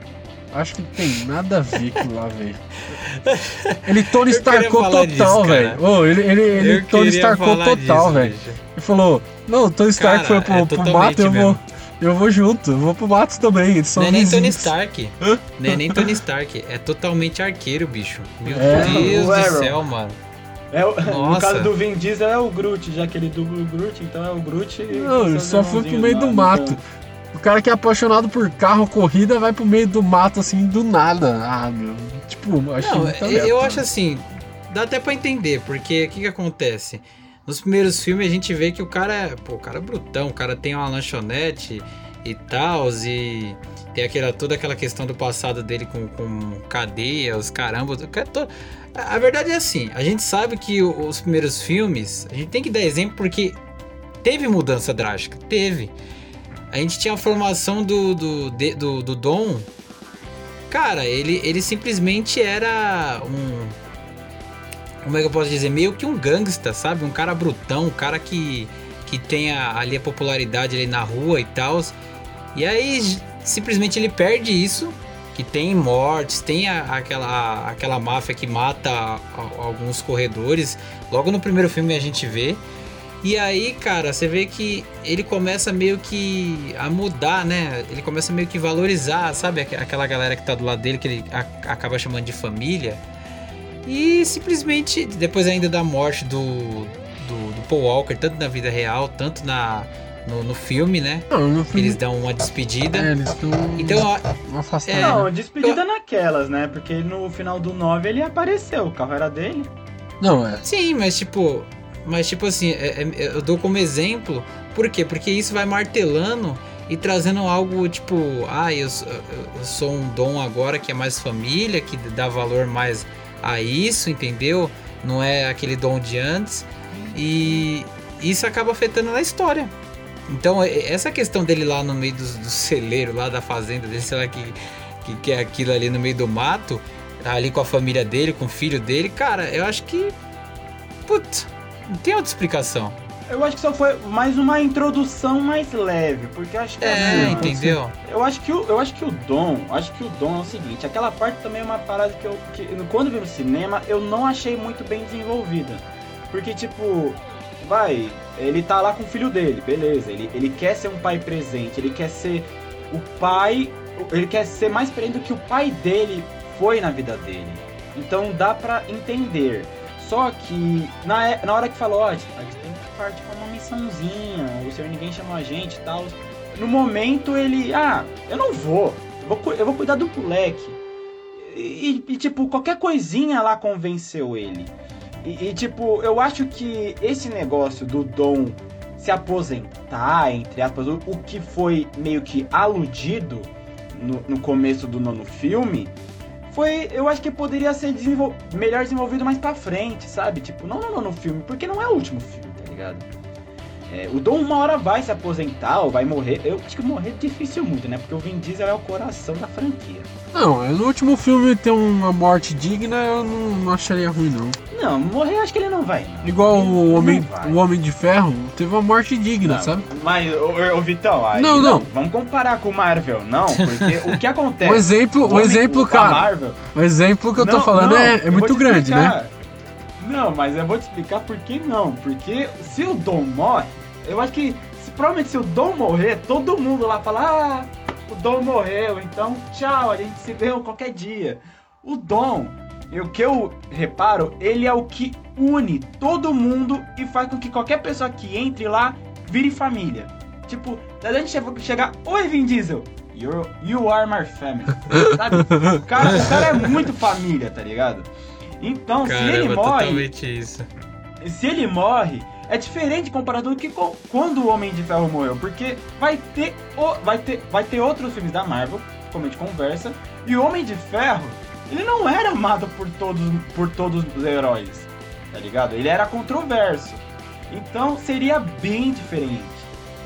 Acho que não tem nada a ver com lá, velho. Ele Tony Starkou total, velho. Ô, ele ele, ele Eu Tony Starkou total, velho. Ele falou: Não, o Tony Stark Cara, foi pro, é pro mato, eu vou. mesmo. Eu vou junto, eu vou pro mato também. Eles são Não é nem Tony. Stark. Não é nem Tony Stark. É totalmente arqueiro, bicho. Meu É, Deus do Arrow. céu, mano. É, o- no caso do Vin Diesel é o Groot, já que ele dubla o Groot, então é o Groot. e Não, ele só foi pro meio lá, do então. O cara que é apaixonado por carro, corrida, vai pro meio do mato assim, do nada. Ah, meu. Tipo, eu achei Não, muito eu aleatório. acho assim, dá até pra entender, porque o que que acontece? Nos primeiros filmes a gente vê que o cara é, pô, o cara é brutão, o cara tem uma lanchonete e tal, e tem aquela, toda aquela questão do passado dele com, com cadeia, os carambas. o cara to- A a verdade é assim, a gente sabe que os primeiros filmes, a gente tem que dar exemplo porque teve mudança drástica, teve. A gente tinha a formação do, do, de- do, do Dom. Cara, ele, ele simplesmente era um. Como é que eu posso dizer? Meio que um gangsta, sabe? Um cara brutão, um cara que, que tem a- ali a popularidade ali na rua e tal. E aí, simplesmente ele perde isso. Que tem mortes, tem a- aquela, aquela máfia que mata a- alguns corredores. Logo no primeiro filme a gente vê. E aí, cara, você vê que ele começa meio que a mudar, né? Ele começa meio que valorizar, sabe? Aqu- Aquela galera que tá do lado dele, que ele acaba chamando de família. E simplesmente, depois ainda da morte do, do, do Paul Walker, tanto na vida real, tanto na, no, no filme, né? Não, no filme. eles dão uma despedida. É, eles estão Então, afastados. é. Não, despedida naquelas, né? Porque no final do 9 ele apareceu, o carro era dele. Não, é. Sim, mas tipo. Mas tipo assim, é- é- eu dou como exemplo. Por quê? Porque isso vai martelando e trazendo algo tipo, ah, eu, sou- eu sou um dom agora que é mais família, que dá valor mais a isso, entendeu? Não é aquele dom de antes. E isso acaba afetando na história. Então, essa questão dele lá no meio do, do celeiro, lá da fazenda dele, sei lá que, que, que é aquilo ali no meio do mato, ali com a família dele, com o filho dele, cara, eu acho que. Putz, não tem outra explicação. Eu acho que só foi mais uma introdução mais leve, porque eu acho que É, assim, entendeu? Eu acho que o, eu acho que o dom, acho que o dom é o seguinte, aquela parte também é uma parada que eu que, quando vi no cinema, eu não achei muito bem desenvolvida. Porque tipo, vai, ele tá lá com o filho dele, beleza, ele, ele quer ser um pai presente, ele quer ser o pai, ele quer ser mais presente do que o pai dele foi na vida dele. Então dá pra entender. Só que na, na hora que falou, ó, a gente tem que partir pra uma missãozinha, o senhor ninguém chamou a gente e tal. No momento ele, ah, eu não vou, eu vou, eu vou cuidar do moleque. E, e, tipo, qualquer coisinha lá convenceu ele. E, e, tipo, eu acho que esse negócio do Dom se aposentar, entre aspas, o, o que foi meio que aludido no, no começo do nono filme, foi, eu acho que poderia ser desenvol- melhor desenvolvido mais pra frente, sabe? Tipo, não no nono filme, porque não é o último filme, tá ligado? É, o Dom uma hora vai se aposentar ou vai morrer. Eu acho que morrer é difícil muito, né? Porque o Vin Diesel é o coração da franquia. Não, no último filme ter uma morte digna, eu não, não acharia ruim, não. Não, morrer acho que ele não vai. Não. Igual Ele o Homem, o Homem de Ferro, teve uma morte digna, Não, sabe? Mas, ô, ô, Vitão, aí, Não, não. Vamos comparar com o Marvel, não, porque o que acontece? Um exemplo, O um exemplo, o- cara. Marvel, O exemplo que eu tô falando é, é muito grande, né? Não, mas eu vou te explicar por que não. Porque se o Dom morre, eu acho que se, provavelmente se o Dom morrer, todo mundo lá fala: Ah, o Dom morreu, então tchau, a gente se vê qualquer dia. O Dom, e o que eu reparo, ele é o que une todo mundo e faz com que qualquer pessoa que entre lá vire família. Tipo, da gente che- chegar, oi Vin Diesel, You're, you are my family. Sabe? O cara, o cara é muito família, tá ligado? Então, se ele Caramba, morre, totalmente isso. se ele morre, é diferente comparado do que co- quando o Homem de Ferro morreu, porque vai ter, o- vai ter, vai ter outros filmes da Marvel, como a gente conversa, e o Homem de Ferro, ele não era amado por todos, por todos os heróis, tá ligado? Ele era controverso. Então seria bem diferente.